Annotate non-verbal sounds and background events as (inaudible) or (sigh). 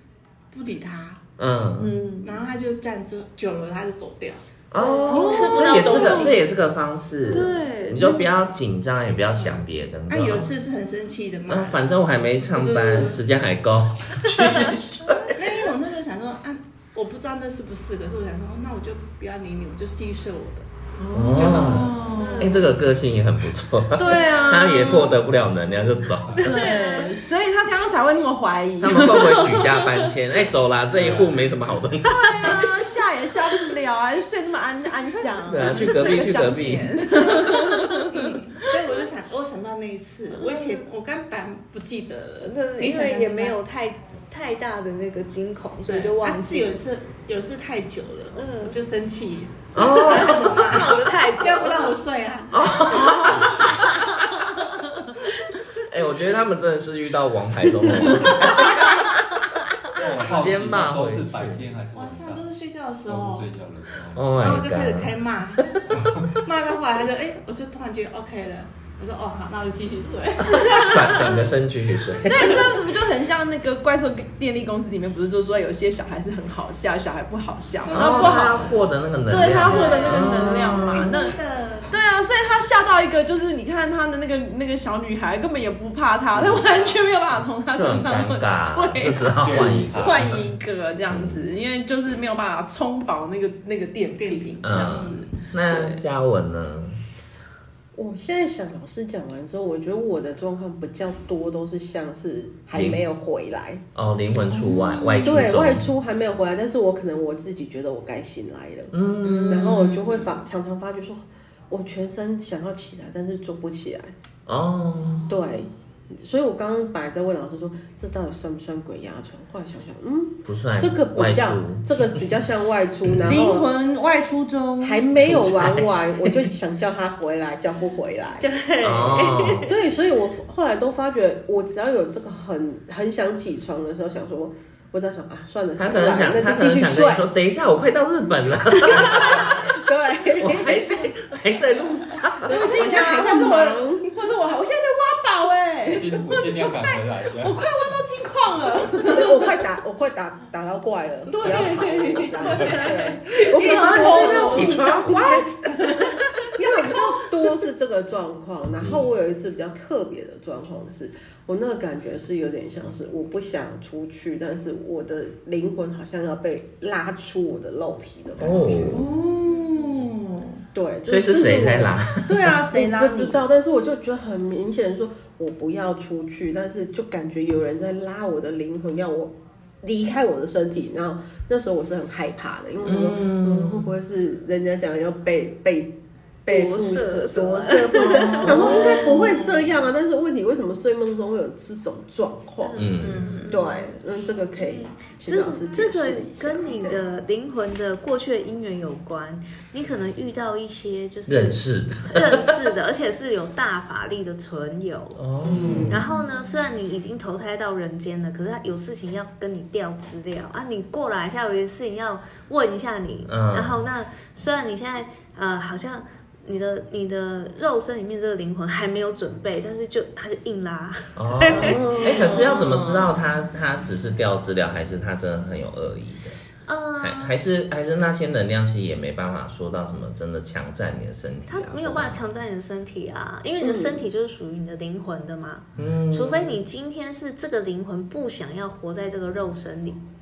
不理他，嗯，嗯，然后他就站着久了，他就走掉。哦，吃不这到也是东个西这也是个方式，对你就不要紧张，也不要想别的。你那、就啊有一次是很生气的嘛，啊，反正我还没上班，嗯时间还够，哦继续睡。没有，因为我那时候想说啊，我不知道那是不是，可是我想说，哦那我就不要理你，我就继续睡我的。就好哦，哎、这个个性也很不错。对啊 (laughs) 他也获得不了能量就走。对，所以他刚刚才会那么怀 (laughs) 疑。他们会不会举家搬迁？哎、走啦，这一户没什么好东西。对啊，吓也吓不了啊，睡那么安安详。对啊去隔壁去隔壁睡得香甜所以我就想，我想到那一次，我以前我根本不记得了，嗯因想为想也看没有太太大的那个惊恐，所对，以就忘啊是记有一了。次，有一次太久了，嗯我就生气， (laughs) 哦，闹得太久这样不了，让我睡啊。哎、我觉得他们真的是遇到王牌中的那我好奇连骂那时候回是去白天还是晚晚上上？都是睡觉的时都是候，睡觉的时候。 Oh 然后 my 哦我就开始开 god！骂，骂到后来他就哎，我就突然觉得 OK 了，我说哦好，那我就继续睡。 (laughs) 转转个身继续睡。 (laughs) 所以这样子不就很像那个怪兽电力公司里面，不是就说有些小孩是很好吓，小孩不好吓嘛，然 (laughs) 那后不哦他好要，获得那个能量，啊对他获得那个能量哦嘛，那。真的，对啊，所以他吓到一个，就是你看他的那个那个小女孩根本也不怕他，他完全没有办法从他就身嗯 (laughs) 很上尴尬，就对，只好换一个。换一个这样子，因为就是没有办法充饱那个那个电电瓶瓶。嗯，那嘉文呢？我现在想，老师讲完之后，我觉得我的状况比较多都是像是还没有回来，哦，灵魂出外，外出嗯对中外出还没有回来，但是我可能我自己觉得我该醒来了，嗯，然后我就会发常常发觉说，我全身想要起来，但是做不起来，哦，对。所以我刚刚本来在问老师说，这到底算不算鬼压床？后来想想，嗯，不算这个比外较出，这个比较像外出，然灵后魂外出中，还没有玩完，我就想叫他回来，叫不回来。对， (laughs) 哦，对，所以我后来都发觉，我只要有这个很很想起床的时候，想说，我只要想啊，算了，他可能想，起不来他那可就继能想续睡跟你。说，等一下，我快到日本 (laughs) 了，我 (laughs) 对，还在还在路上。我现在啊还在忙。或者我还我现在在挖宝哎、尽我尽量赶回来，这我样快挖到金矿了，对哎我快打，我快打打到怪了，不要跑，对这样对，我比较要多，起床，what？ (laughs) 因为我比较多是这个状况。然后我有一次比较特别的状况是，我那个感觉是有点像是我不想出去，但是我的灵魂好像要被拉出我的肉体的感觉。哦，哦，对，就所以是谁在我拉？对啊，谁拉我不知你？道，但是我就觉得很明显，说我不要出去，但是就感觉有人在拉我的灵魂，要我离开我的身体。然后那时候我是很害怕的，因为我想说，嗯，会不会是人家讲要被被被夺附舍是吧夺舍附身？哦他说应该不会这样啊，但是问题为什么睡梦中会有这种状况？嗯，对，嗯，这个可以请这嗯老师这解个释一下。跟你对的灵魂的过去的因缘有关，你可能遇到一些就是认识的认识的，而且是有大法力的存有。哦，然后呢，虽然你已经投胎到人间了，可是他有事情要跟你调资料啊，你过来一下，有些事情要问一下你。嗯然后那虽然你现在呃好像。你的你的肉身里面这个灵魂还没有准备，但是就他就硬 (laughs) 拉， (laughs) 哦，哎，可是要怎么知道他他只是调资料，还是他真的很有恶意的？嗯、还啊，还是还是那些能量其实也没办法说到什么真的强占你的身体、啊，它没有办法强占你的身体啊，因为你的身体就是属于你的灵魂的嘛。嗯，除非你今天是这个灵魂不想要活在这个肉身里，